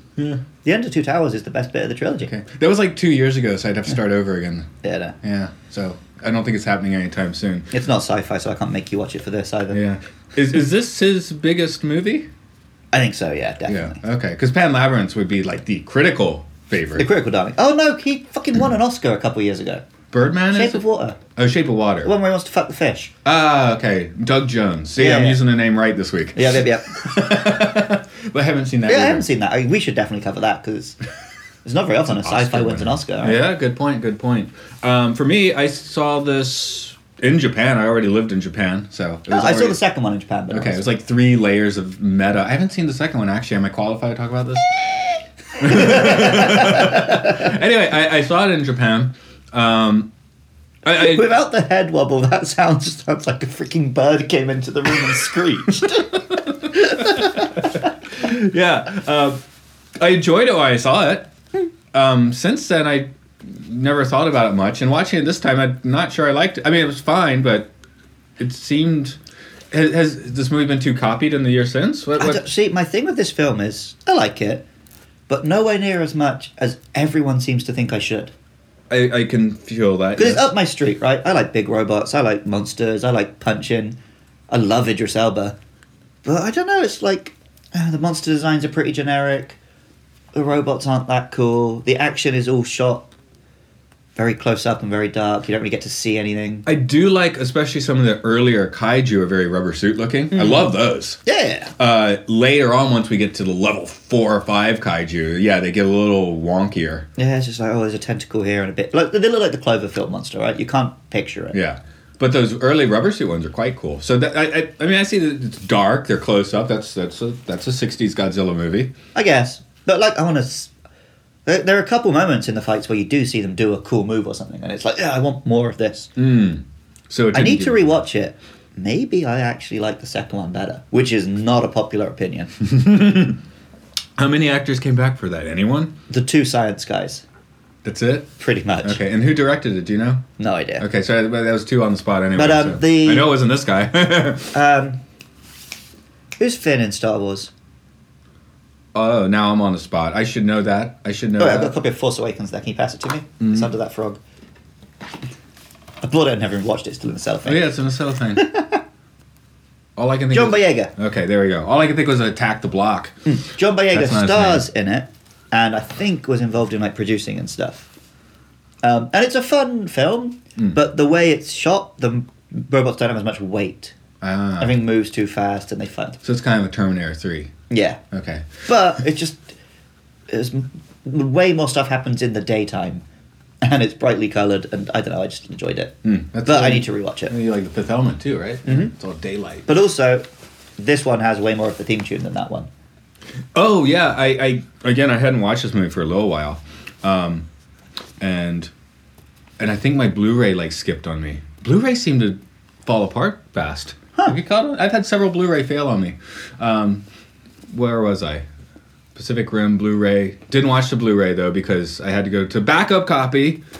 The End of Two Towers is the best bit of the trilogy. Okay, that was like two years ago, so I'd have to start over again. Yeah, no. Yeah, so I don't think it's happening anytime soon. It's not sci fi, so I can't make you watch it for this either. Yeah, is is this his biggest movie? I think so, yeah, Yeah. Uh, definitely. Okay. Because Pan Labyrinth would be like the critical The favorite. Critical Darling. Oh no, he fucking won an Oscar a couple years ago. Birdman Shape is. of Water. Oh, Shape The of Water. one where he wants to fuck the fish. Ah, okay. Doug Jones. See, Yeah, I'm yeah. using the name right this week. Yeah, yeah, yeah. But I haven't seen that. Yeah, I either. haven't seen that. I we should definitely cover that because it's not very often a Oscar sci-fi wins an winner. Oscar. Yeah. Good point. Good point. Um, for me, I saw this in Japan. I already lived in Japan, so it was Oh, I saw already- the second one in Japan, but Okay, it was like three layers of meta. I haven't seen the second one actually. Am I qualified to talk about this? anyway, I, I saw it in Japan. Um, I, I, without the head wobble, that sounds sounds like a freaking bird came into the room and screeched. yeah, uh, I enjoyed it when I saw it. Um, since then, I never thought about it much. And watching it this time, I'm not sure I liked it. I mean, it was fine, but it seemed. Has, has this movie been too copied in the year since? What, I what- don't, see, my thing with this film is I like it, but nowhere near as much as everyone seems to think I should. I, I can feel that. Because yes. it's up my street, right? I like big robots. I like monsters. I like punching. I love Idris Elba. But I don't know. It's like uh, the monster designs are pretty generic. The robots aren't that cool. The action is all shot very close up and very dark. You don't really get to see anything. I do like, especially some of the earlier kaiju are very rubber suit looking. Mm-hmm. I love those. Yeah. Uh, later on, once we get to the level four or five kaiju, yeah, they get a little wonkier. Yeah, it's just like, oh, there's a tentacle here and a bit. Like, they look like the Cloverfield monster, right? You can't picture it. Yeah, but those early rubber suit ones are quite cool. So that, I, I, I mean, I see that it's dark. They're close up. That's that's a that's a '60s Godzilla movie. I guess. But, like, I want to. There, there are a couple moments in the fights where you do see them do a cool move or something, and it's like, yeah, I want more of this. Mm-hmm. So it I didn't need do- to rewatch it. Maybe I actually like the second one better, which is not a popular opinion. How many actors came back for that? Anyone? the two science guys, That's it. pretty much. Okay, and who directed it? Do you know? No idea. Okay, so that was two on the spot anyway. But, um, so- the- I know it wasn't this guy. Um, who's Finn in Star Wars? oh, now I'm on the spot. I should know that. I should know. Oh, that. I've got a copy of Force Awakens there. Can you pass it to me? It's mm-hmm. under that frog. I bought it and never even watched it. It's still in the Oh, cellophane. yeah, it's in a cellophane. All I can think John was- Boyega. Hmm. Okay, there we go. All I can think was attack the block. John Boyega That's not his stars in it, and I think was involved in like producing and stuff. Um, and it's a fun film, Hmm. but the way it's shot, the m- robots don't have as much weight. Ah, Everything moves too fast, and they fight. so it's kind of a Terminator 3. Yeah, Okay. but it's just it's, m- way more stuff happens in the daytime, and it's brightly coloured, and I don't know. I just enjoyed it, Hmm. that's but I all- need to rewatch And it. you like the fifth element too, right? Mm-hmm. It's all daylight. But also, this one has way more of the theme tune than that one. Oh, yeah. I, I Again, I hadn't watched this movie for a little while. Um, and and I think my Blu ray like skipped on me. Blu ray seemed to fall apart fast. Have you caught on? I've had several Blu ray fail on me. Um, where was I? Pacific Rim Blu-ray. Didn't watch the Blu-ray though because I had to go to backup copy